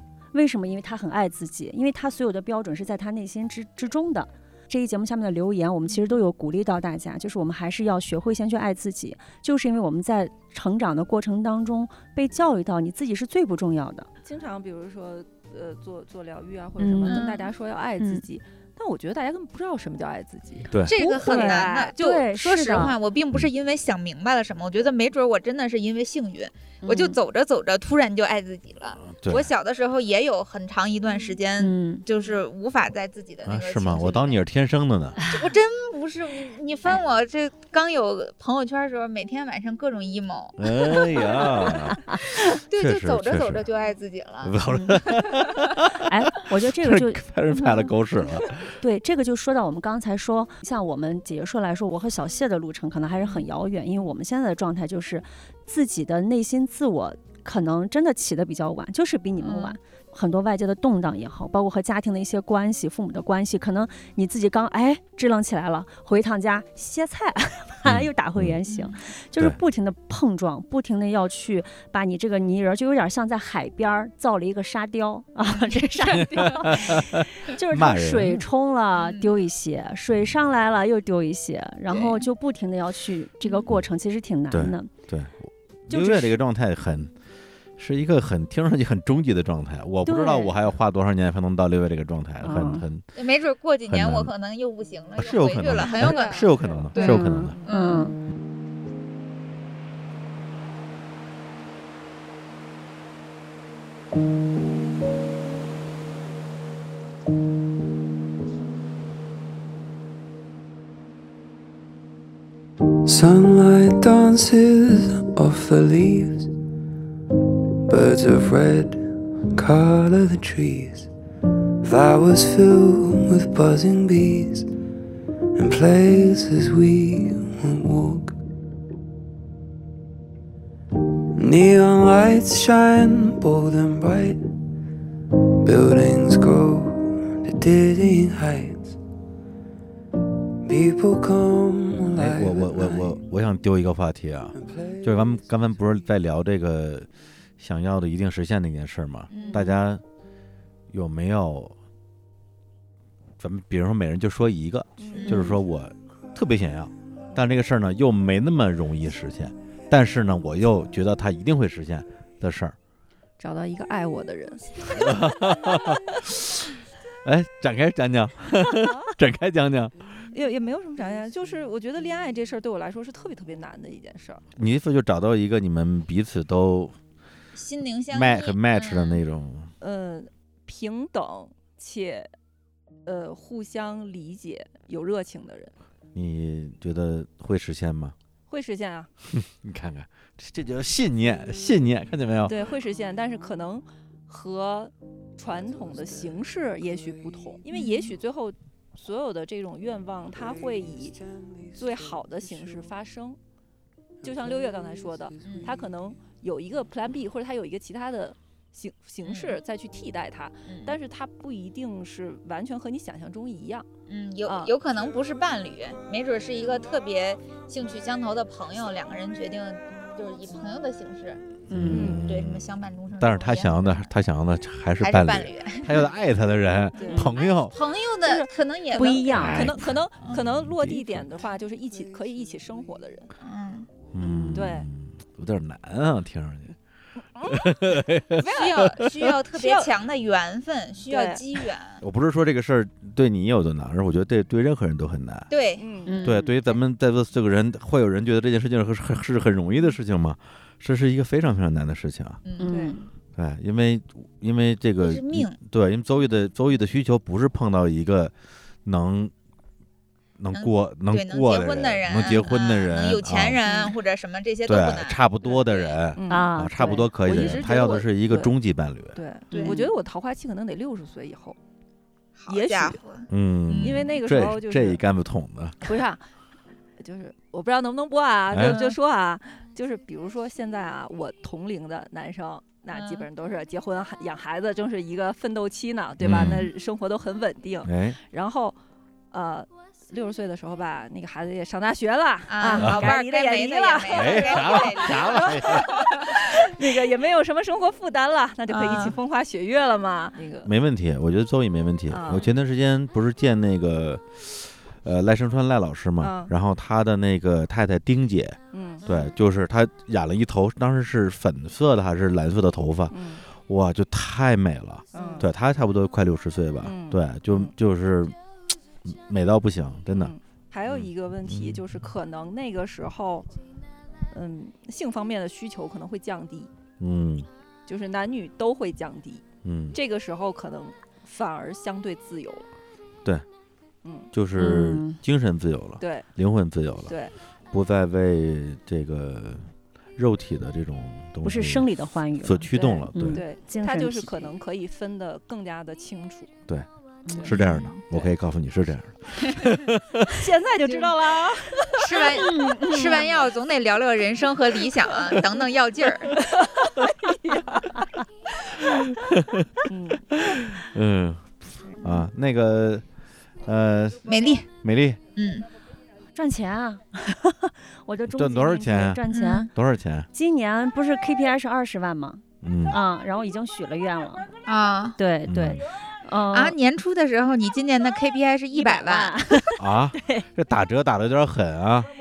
为什么？因为他很爱自己，因为他所有的标准是在他内心之之中的。这一节目下面的留言，我们其实都有鼓励到大家，就是我们还是要学会先去爱自己，就是因为我们在成长的过程当中被教育到你自己是最不重要的。经常比如说呃做做疗愈啊或者什么，嗯跟大家说要爱自嗯己，但我觉得大家根本不知道什么叫爱自己。这个很难的。不会就说对是实的话，我并不是因为想明白了什么，我觉得没准我真的是因为幸运，我嗯就走着走着突然就爱自己了。对我小的时候也有很长一段时间。嗯，就是无法在自己的那啊，个、是吗？我当你是天生 的呢。我真不是你，你翻我这刚有朋友圈的时候，每天晚上各种 emo，哎呀，对，确就实走着确走实着就爱自己了。不是哎，我觉得这个就开始拍了狗屎了。 对，这个就说到我们刚才说，像我们姐姐说来说，我和小谢的路程可能还是很遥远，因为我们现在的状态就是自己的内心自我可能真的起得比较晚，就是比你们晚。很多外界的动荡也好，包括和家庭的一些关系、父母的关系，可能你自己刚哎支棱起来了，回一趟家歇菜， 又打回原形，就是对不停的碰撞，不停的要去把你这个泥人儿，就有点像在海边儿造了一个沙雕 啊，这沙 雕就是骂它人水冲了嗯丢一些，水上来了又丢一些，然后对就不停的要去这个过程，其实挺难对的。对，就音是乐这个状态很。是一个很听上去很终极的状态，我不知道对我还要花多少年才能到六月这个状态，嗯啊很很没准过几很年我难啊可能又不行了，是又有回可去能了，的，很有可能。是有可能的，对啊是有可能的。嗯， Sunlight dances off the leaves. Birds of red color the trees. Flowers fill with buzzing bees. And places we won't walk. Neon lights shine bold and bright. Buildings grow to dizzying heights. People come 哎， alive. 我我 at 我 night. 我我想丢一个话题啊，嗯就是咱们刚才不是在聊这个想要的一定实现那件事儿吗？嗯大家有没有？咱们比如说每人就说一个，嗯就是说我特别想要，但这个事儿呢又没那么容易实现，但是呢我又觉得它一定会实现的事儿。 找到一个爱我的人，哎，展开讲 讲，展开讲讲，也也没有什么展现，啊就是我觉得恋爱这事儿对我来说是特别特别难的一件事儿。你意思就找到一个你们彼此都心灵相卖印很 match 的嗯那种，呃平等且呃互相理解、有热情的人，你觉得会实现吗？会实现啊，你看看，这这叫信念，信念，看见没有？对，会实现，但是可能和传统的形式也许不同，因为也许最后所有的这种愿望，它会以最好的形式发生。就像六月刚才说的，嗯它可能有一个 Plan B，或者它有一个其他的形形式再去替代它，嗯但是它不一定是完全和你想象中一样。嗯，有啊有可能不是伴侣，没准是一个特别兴趣相投的朋友，两个人决定就是以朋友的形式，嗯对，什么相伴终生。但是他想要的，他想要的还是还伴是侣，伴 侣，嗯他要的爱他的人，对朋友，朋友就的是可能也不能一样。可哎能可能可能落这地个点的话，就是一起可以一起生活的人。嗯，嗯，对，有点难啊，听上去。需要需要特需别要强的缘分，需要对机缘，我不是说这个事儿对你有多难，而是我觉得对对任何人都很难。对，嗯，嗯，对，对于咱们在座四个人，会有人觉得这件事情是很是很容易的事情吗？这是一个非常非常难的事情啊。嗯，嗯，对，因为因为这个这是命，对，因为周易的周易的需求不是碰到一个能能能过能对，能过结婚的人，能结婚的啊人，能有钱啊、人或者什么这些都不对难，差不多的对人嗯啊啊，，差不多可以我的一直人，觉他得要我的是一个对终极伴侣。对，对我觉得我桃花期可能得六十岁以后，好也许家伙，嗯，因为那个时候这就这一是竿子捅的，不是啊，就是我不知道能不能播啊，哎就就说啊，就是比如说现在啊，我同龄的男生。那嗯基本上都是结婚孩养孩子，正是一个奋斗期呢，对吧？嗯那生活都很稳定。哎， 然后，呃，六十岁的时候吧，那个孩子也上大学了啊，老伴该儿离的该也没离的也了，没了，该离的也离了， 那个也没有什么生活负担了，那就可以一啊起风花雪月了嘛。那个没问题，我觉得周易没问题。啊我前段时间不是见那个。呃，赖声川赖老师嘛，啊然后他的那个太太丁姐，嗯对，就是她染了一头，当时是粉色的还是蓝色的头发，嗯哇，就太美了。嗯，对她差不多快六十岁吧，嗯对，就嗯就是嗯美到不行，真的。嗯还有一个问题嗯就是，可能那个时候，嗯，性方面的需求可能会降低，嗯就是男女都会降低。嗯，这个时候可能反而相对自由啊了。对，嗯，就是嗯精神自由了，对灵魂自由了，对，不再为这个肉体的这种东西不是生理的欢愉了，所驱动了，对对，嗯对，精神他就是疲可能可以分得更加的清 楚。嗯是这样的，我对可以告诉你是这样的。现在就知道了啊，吃完吃完药总得聊聊人生和理想啊，等等药劲儿。嗯，嗯，啊，那个呃，美丽，美丽嗯，赚钱啊！ 我这终赚极多少命题钱啊赚钱。多少钱？今年不是 KPI 是二十万吗？嗯啊，然后已经许了愿了。啊对对，嗯啊！年初的时候，你今年的 KPI 是一百万，， 啊，这打折打的有点狠啊。